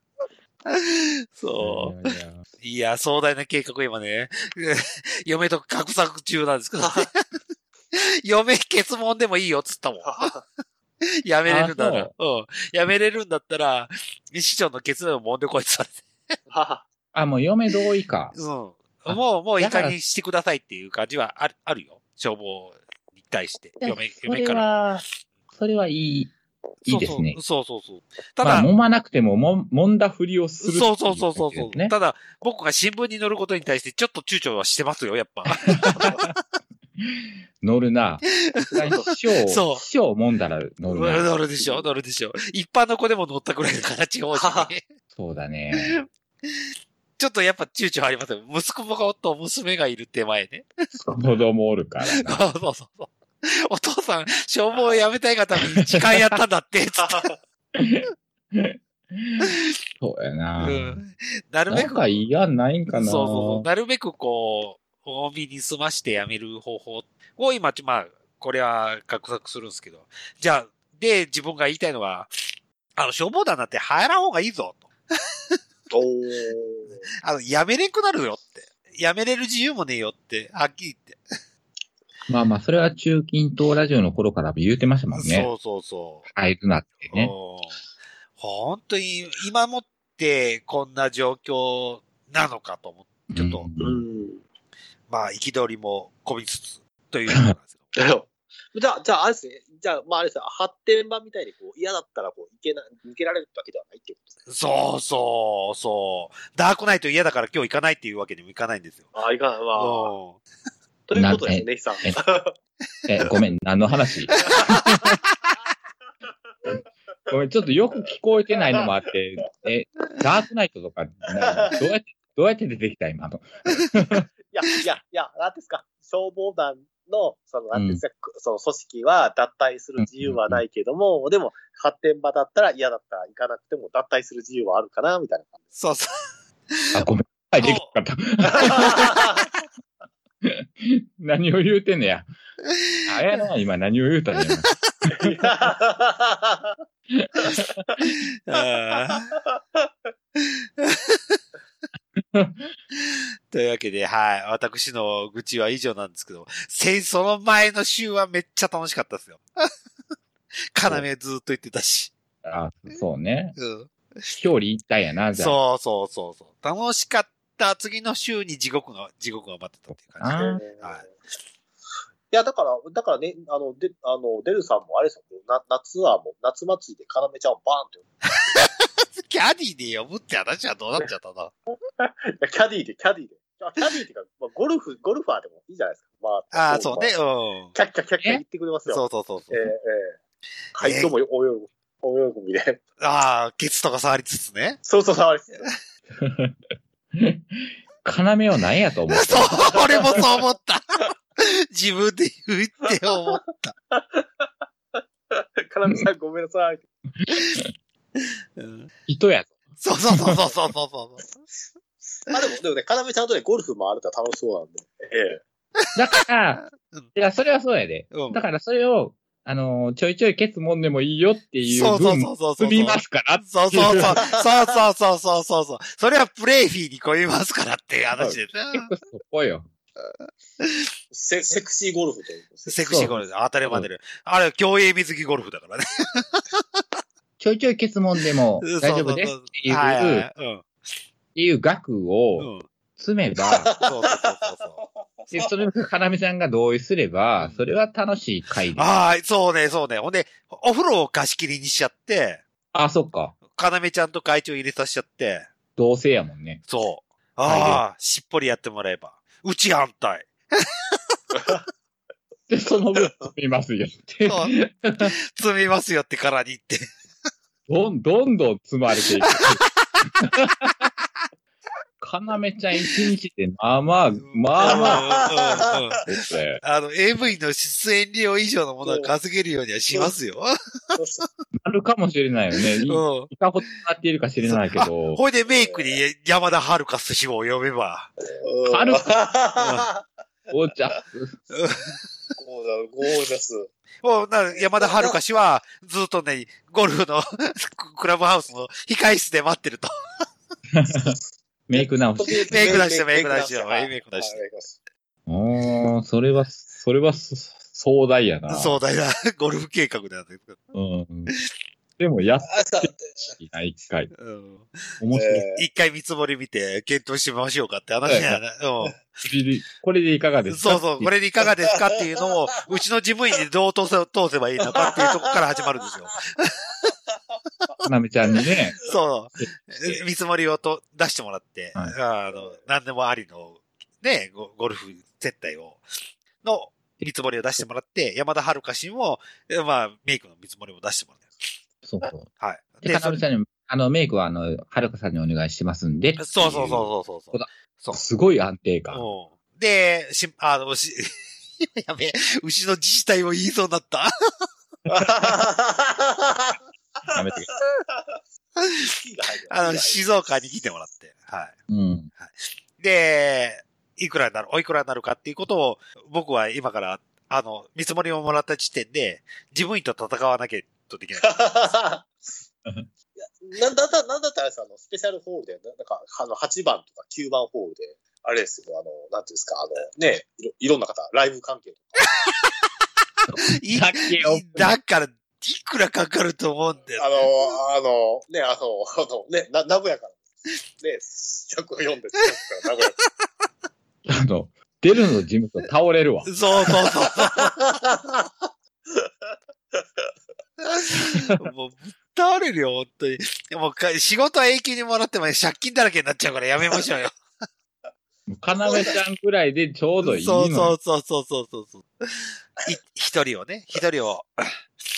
そう。いやいやいやいや、壮大な計画を今ね、 嫁と画策中なんですけど、ね、嫁、結問でもいいよっつったもん。やめれるんだら、うん。やめれるんだったら、市長の結論を揉んでこいって言われて。 あ、もう嫁同意か。うあん。もう、もういいだから加減にしてくださいっていう感じはある、あるよ。消防に対して。 嫁、そ嫁れから。は、それはいい、いいですね。そうそうそうそうそう。たまだ、あ、揉まなくても、も、揉んだふりをするっていそうそうそうそう感じそですう、ね。ただ、僕が新聞に載ることに対してちょっと躊躇はしてますよ、やっぱ。乗 るな。師匠、そう師匠揉んだら乗るな。乗るでしょ、乗るでしょ。一般の子でも乗ったくらいだから、地方人に。そうだね。ちょっとやっぱ躊躇ありますよ。息子がおっと娘がいる手前 ね。子供お るからな。そうそうそう。お父さん、消防をやめたいがために時間やったんだ って、つって。そうやうな。ん。なるべなくん、か嫌ないんかそうな。そうそう。なるべくこう、大身に済ましてやめる方法を今、まあ、これは画策するんですけど。じゃあ、で、自分が言いたいのは、あの、消防団なんて入らん方がいいぞ、と。 おあの、やめれんくなるよって。やめれる自由もねえよって、はっきり言って。まあまあ、それは中近東ラジオの頃から言うてましたもんね。そうそうそう。入るなってね。うん本当に今もってこんな状況なのかと思って、ちょっと、ううんん。まあ、憤りも込みつつ、というところなんですよ。だよ。じゃあ、じゃあ、あれですね。じゃあ、まあ、あれですね。発展版みたいに、こう、嫌だったら、こう、いけな、抜けられるわけではないっていうことですね。そうそう、そう。ダークナイト嫌だから今日行かないっていうわけにもいかないんですよ。ああ、いかんわ。うということですね、ネヒさん。ええ、ごめん、何の話ごめん、ちょっとよく聞こえてないのもあって、え、ダークナイトとか、などうやって、どうやって出てきた今の。いや、いや、いや、なんですか、消防団の、その、なんですか、その組織は脱退する自由はないけども、でも、発展場だったら嫌だったら行かなくても脱退する自由はあるかな、みたい なそうそあ、ごめん。はい、できなかった。感じ。何を言うてんねや。あやな、今何を言うたんや。いやう。あー というわけで、はい。私の愚痴は以上なんですけど、戦争の前の週はめっちゃ楽しかったですよ。 要ずっと言ってたし。あ、そうね。うん。表裏一体やな、じゃあ。そうそうそうそう。楽しかった次の週に地獄が、地獄が待ってたっていう感じ。あはいいや、だから、だからね、あの、で、あの、デルさんもあれですよ、な夏はもう、夏祭りで要ちゃんをバーンって キャディで呼ぶって話はどうなっちゃったのいやキャディで、キャディで。あキャディっていうか、まあ、ゴルフ、ゴルファーでもいいじゃないですか。まあ、ああ、そうね。。うん。キャッキャッキャッキャ言ってくれますよ。そうそうそうえそえう。ええはい、どうも、およ、およみで。。ああ、ケツとか触りつつね そうそう、触りです。要を何やと思うそう、俺もそう思った。 自分で言うって思う。カナミさん、ごめんなさい。うん人や。そうそうそうそうそうそうそう。あ、でも、でもね、カナミちゃんとね、ゴルフ回ると楽しそうなんで。えだからうん、いや、それはそうやで。うんだからそれを、あのーちょいちょいケツもんでもいいよっていうそうそう分、そうそうそう。積みますからっていそうそうそう。そうそうそうそうそうそう。それはプレイフィーに超えますからっていう話ですね。結構そこよ。えセセクシーゴルフという。セクシーゴルフ、当たり前でる。あれ、競泳水着ゴルフだからね。ちょいちょいケツもんでも大丈夫ですっそうそうていう、はいはいっはいうん。ていう額うをん。詰め ば、そうそうそう そう。で、それをかなみさんが同意すれば、それは楽しい回です。ああ、そうね、そうね。ほんで、お風呂を貸し切りにしちゃって、あ、そっか。かなめちゃんと会長入れさせちゃって、同性やもんね。そう。ああ、しっぽりやってもらえば。うち反対。で、その分、見ますよって。そう詰めますよってからにって。どんどんどん積まれていく。かなめちゃん一日で、まあまあ、まあまあ、あうんうんうんってあの、AV の出演料以上のものは稼げるようにはしますよ。なるかもしれないよね。ういん。いかほどなっているか知れないけど、ほいでメイクに山田遥かす日を呼べば。軽くか。お茶、ゴーダゴージャス。もうな山田遥か氏は、ずっとね、ゴルフの クラブハウスの控室で待ってると。メイク直し。メイク出してメイク出してメイク出してはいメイク出しておー、それは、それはそ壮大やな。壮大なゴルフ計画なんだけど。うん。でも、やっあさてない、一回。うん面白い。一回見積もり見て、検討しましょうかって話やな。これでいかがうでん。すかそうそう、これでいかがですかっていうのを、うちの事務員にどう通せ通せばいいのかっていうとこから始まるんですよ。かなめちゃんにね。そう。見積もりをと出してもらって、はいあの、何でもありの、ね、ゴゴルフ接待を、の見積もりを出してもらって、山田遥氏も、えまあ、メイクの見積もりも出してもらって。そうそう。はい。で、でかなめちゃんに、あの、メイクは、あの、はるかさんにお願いしますんで。そそうそうそうそうそうこだそう。すごい安定感。うんで、し、あの、し、 やべえ、うちの自治体を言いそうになった。やめて。あの、静岡に来てもらって。はうん。い。で、いくらになる、おいくらになるかっていうことを、僕は今から、あの、見積もりをもらった時点で、事務員と戦わなきゃとできない。いやなんだった、なんだったらさ、あの、スペシャルホールで、ななんか、あの、8番とか9番ホールで、あれですよ、あの、なんていうんですか、あの、ね、いろいろんな方、ライブ関係といだっけよだから、いくらかかると思うんだか、あよ。の、あの、ね、あの、あの、ね、な、名古屋から、ね、104で、名古屋あの、出るの事務所倒れるわ。 そうそうそう。もう、ぶっ倒れるよ、本当に。もうか、仕事は永久にもらっても借金だらけになっちゃうからやめましょうよ。かなめちゃんくらいでちょうどいいそうその。うそうそうそうそうそう。い一人をね、一人を。